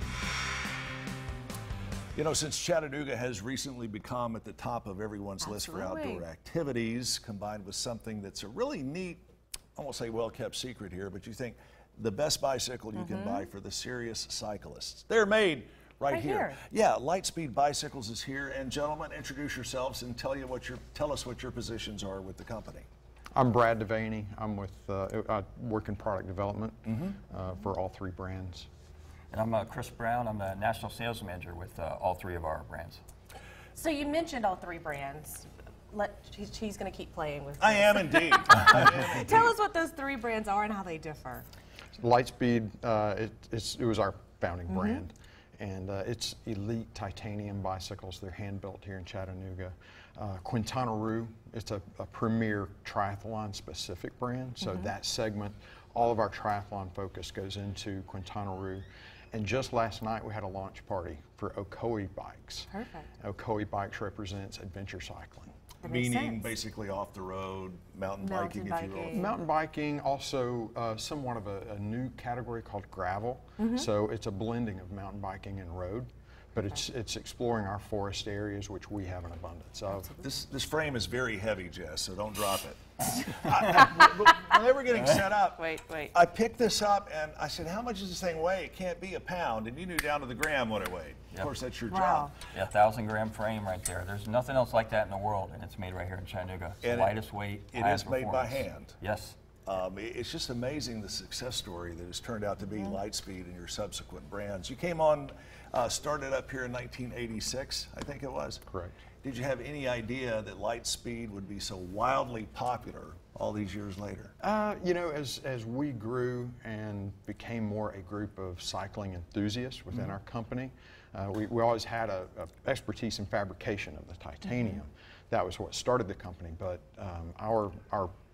You know, since Chattanooga has recently become at the top of everyone's list for outdoor activities, combined with something that's a really neat, I won't say well kept secret here, but you think the best bicycle you can mm-hmm. buy for the serious cyclists. They're made right, Right here. here. Yeah, Litespeed Bicycles is here. And gentlemen, introduce yourselves and tell you what your tell us what your positions are with the company. I'm Brad Devaney. I'm with, uh, I work in product development uh, for all three brands. And I'm uh, Chris Brown. I'm the national sales manager with uh, all three of our brands. So you mentioned all three brands. Let she's, she's going to keep playing with. I this. am indeed. I am indeed. Tell us what those three brands are and how they differ. Litespeed, uh, it, it's, it was our founding brand. And uh, it's elite titanium bicycles. They're hand built here in Chattanooga. Uh, Quintana Roo, it's a, a premier triathlon specific brand. So that segment, all of our triathlon focus goes into Quintana Roo. And just last night we had a launch party for Ocoee bikes. Perfect. Ocoee bikes represents adventure cycling. That Meaning sense. basically off the road, mountain, Mountain biking, if you will. Mountain biking, also uh, somewhat of a, a new category called gravel. So it's a blending of mountain biking and road, but it's it's exploring our forest areas, which we have an abundance of. This, this frame is very heavy, Jess, so don't drop it. I- I- when they were getting set up, Wait, wait. I picked this up and I said, "How much does this thing weigh? It can't be a pound." And you knew down to the gram what it weighed. Of course, that's your Wow. job. Yeah, thousand gram frame right there. There's nothing else like that in the world, and it's made right here in Chattanooga. It's And the it- lightest weight. it highest is made by hand. Yes. Um, it's just amazing the success story that has turned out to be Litespeed and your subsequent brands. You came on, uh, started up here in 1986, I think it was. Correct. Did you have any idea that Litespeed would be so wildly popular all these years later? Uh, you know, as, as we grew and became more a group of cycling enthusiasts within our company, uh, we, we always had a, a expertise in fabrication of the titanium. That was what started the company, but um, our, our